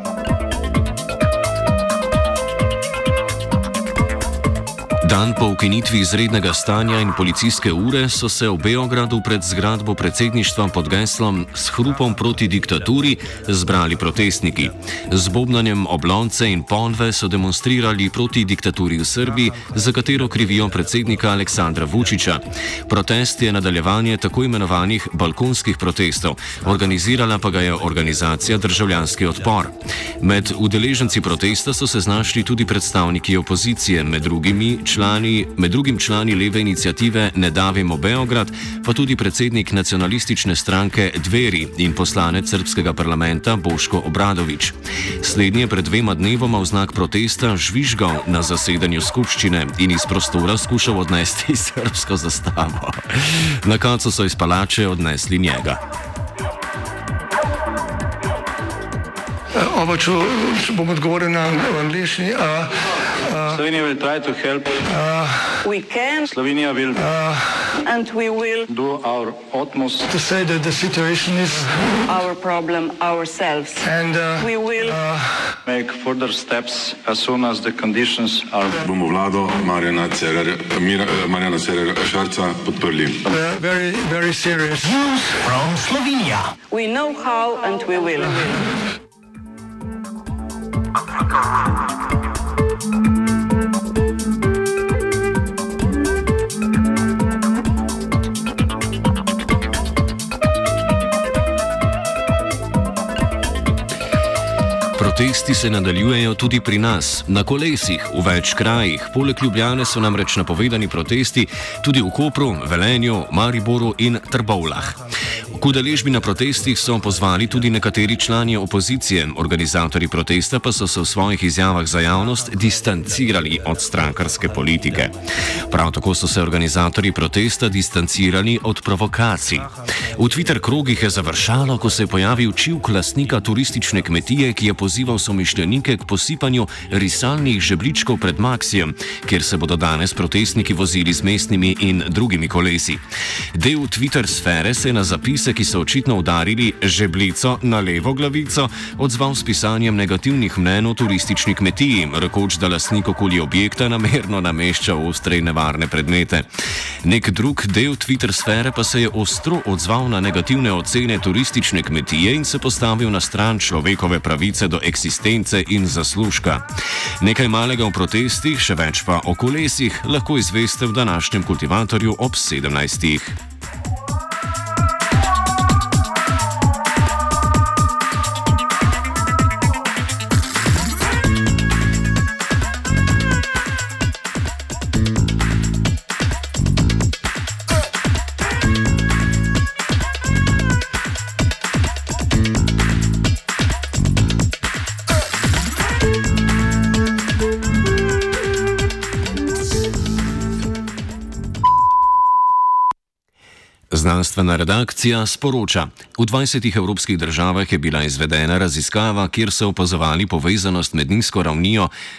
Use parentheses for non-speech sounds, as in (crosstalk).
Dan po ukinitvi izrednega stanja in policijske ure so se v Beogradu pred zgradbo predsedništva pod geslom S hrupom proti diktaturi zbrali protestniki. Z bobnanjem oblonce in ponve so demonstrirali proti diktaturi v Srbiji, za katero krivijo predsednika Aleksandra Vučiča. Protest je nadaljevanje tako imenovanih balkonskih protestov, organizirala pa ga je organizacija Državljanski odpor. Med udeleženci protesta so se znašli tudi predstavniki opozicije, med drugimi člani, med drugim člani leve inicijative Ne davimo Beograd, pa tudi predsednik nacionalistične stranke Dveri in poslanec srpskega parlamenta Boško Obradovič. Slednji je pred dvema dnevoma v znak protesta žvižgal na zasedanju skupščine in iz prostora skušal odnesti (laughs) srpsko zastavo. Na koncu so iz palače odnesli njega. Oba, če, če bom odgovoril na angliški. Slovenia will try to help. We can Slovenia will and we will do our utmost To say that the situation is, our problem ourselves. and uh, We will make further steps as soon as the conditions are. bomo vlado Marjana Cererja, Mira- Marjana Cererja Šarca podprli. uh, very, very serious. we know how and we will. Protesti se nadaljujejo tudi pri nas, na kolesih, v več krajih. Poleg Ljubljane so namreč napovedani protesti tudi v Kopru, Velenju, Mariboru in Trbovlah. K udeležbi na protestih so pozvali tudi nekateri člani opozicije, organizatori protesta pa so se v svojih izjavah za javnost distancirali od strankarske politike. Prav tako so se organizatori protesta distancirali od provokacij. V Twitter krogih je završalo, ko se je pojavil čivk lastnika turistične kmetije, ki je pozival somišljenike k posipanju risalnih žebličkov pred Maksijem, kjer se bodo danes protestniki vozili z mestnimi in drugimi kolesi. Del Twitter sfere se je na zapise, ki so očitno udarili žeblico na levo glavico, odzval s pisanjem negativnih mnen o turistični kmetiji, rekoč, da lastnik okoli objekta namerno namešča ostre in nevarne predmete. Nek drug del Twitter sfere pa se je ostro odzval na negativne ocene turistične kmetije in se postavil na stran človekove pravice do eksistence in zaslužka. Nekaj malega o protestih, še več pa o kolesih, lahko izveste v današnjem kultivatorju ob 17. Znanstvena redakcija sporoča, v 20 evropskih državah je bila izvedena raziskava, kjer so opazovali povezanost med nizko ravnijo